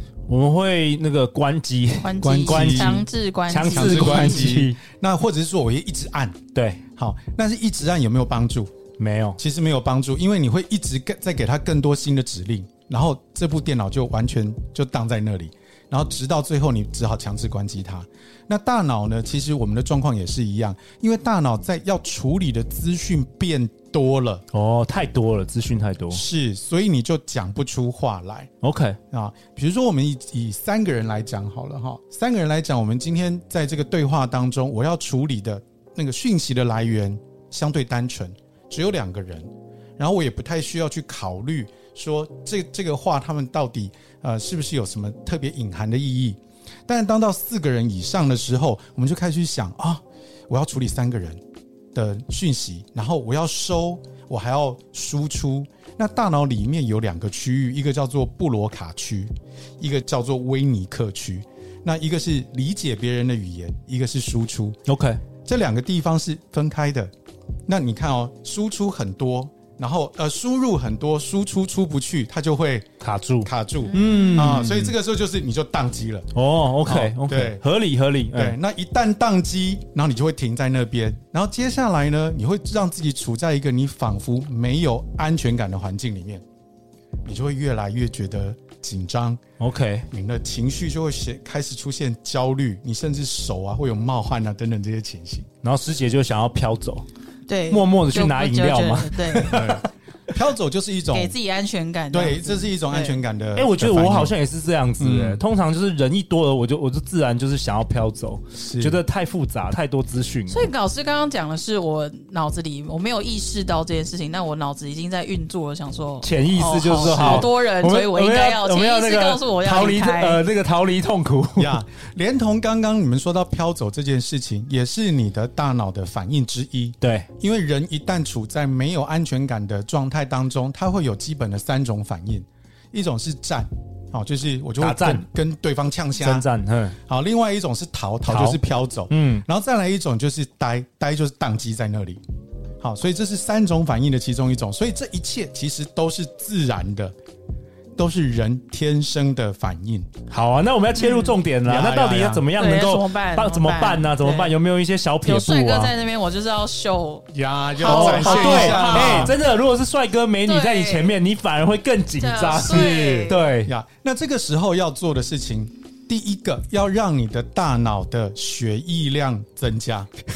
我们会那个关机，关关机机强制关强机，制制关关机机，那或者是说我也一直按，对，好，但是一直按有没有帮助？没有，其实没有帮助，因为你会一直更再给他更多新的指令，然后这部电脑就完全就荡在那里，然后直到最后你只好强制关机它。那大脑呢？其实我们的状况也是一样，因为大脑在要处理的资讯变多了，哦，太多了，资讯太多是，所以你就讲不出话来。 ，OK，啊，比如说我们以以三个人来讲好了哈，三个人来讲，我们今天在这个对话当中，我要处理的那个讯息的来源相对单纯，只有两个人，然后我也不太需要去考虑说这这个话他们到底呃是不是有什么特别隐含的意义。但当到四个人以上的时候，我们就开始去想啊，我要处理三个人的讯息，然后我要收，我还要输出。那大脑里面有两个区域，一个叫做布罗卡区，一个叫做威尼克区。那一个是理解别人的语言，一个是输出， OK，这两个地方是分开的。那你看哦，输出很多，然后呃输入很多，输出出不去，它就会卡住，卡住。嗯啊，所以这个时候就是你就宕机了。哦，OK 哦 OK，对合理合理，对，哎那一旦宕机，然后你就会停在那边，然后接下来呢，你会让自己处在一个你仿佛没有安全感的环境里面，你就会越来越觉得紧张， ，OK，你的情绪就会写开始出现焦虑，你甚至手啊会有冒汗啊等等这些情 形。然后师姐就想要飘走，对，默默地去拿就饮料吗？就就对，飘走就是一种给自己安全感。对，这是一种安全感的。哎、我觉得的反我应好像也是这样子、哎嗯通常就是人一多了，我就我就自然就是想要飘走，是觉得 太复杂，太多资讯了，所以老师刚刚讲的是我脑子里我没有意识到这件事情，但我脑子已经在运作了，想说潜意识就是哦说好好好多人，所以我应该要我潜们要意那识个告诉我要逃离离开。呃那个逃离痛苦。呀连同刚刚你们说到飘走这件事情，也是你的大脑的反应之一。 对，因为人一旦处在没有安全感的状态当中，他会有基本的三种反应，一种是战，哦，就是我就会打战跟跟对方呛征虾，战，嗯好，另外一种是逃，逃逃就是飘走，嗯，然后再来一种就是呆，呆就是宕机在那里。好，所以这是三种反应的其中一种，所以这一切其实都是自然的，都是人天生的反应。好啊，那我们要切入重点了、嗯呀那到底呀要呀怎么样能对够怎么办帮怎怎么么办办呢、怎么办？对有没有一些小撇有步帅哥在啊？那边，我就是要秀。呀，好要展好现哦对，一下好哎、啊真的，如果是帅哥美女对在你前面，你反而会更紧张，对对，呀。那这个时候要做的事情，第一个要让你的大脑的血液量增加。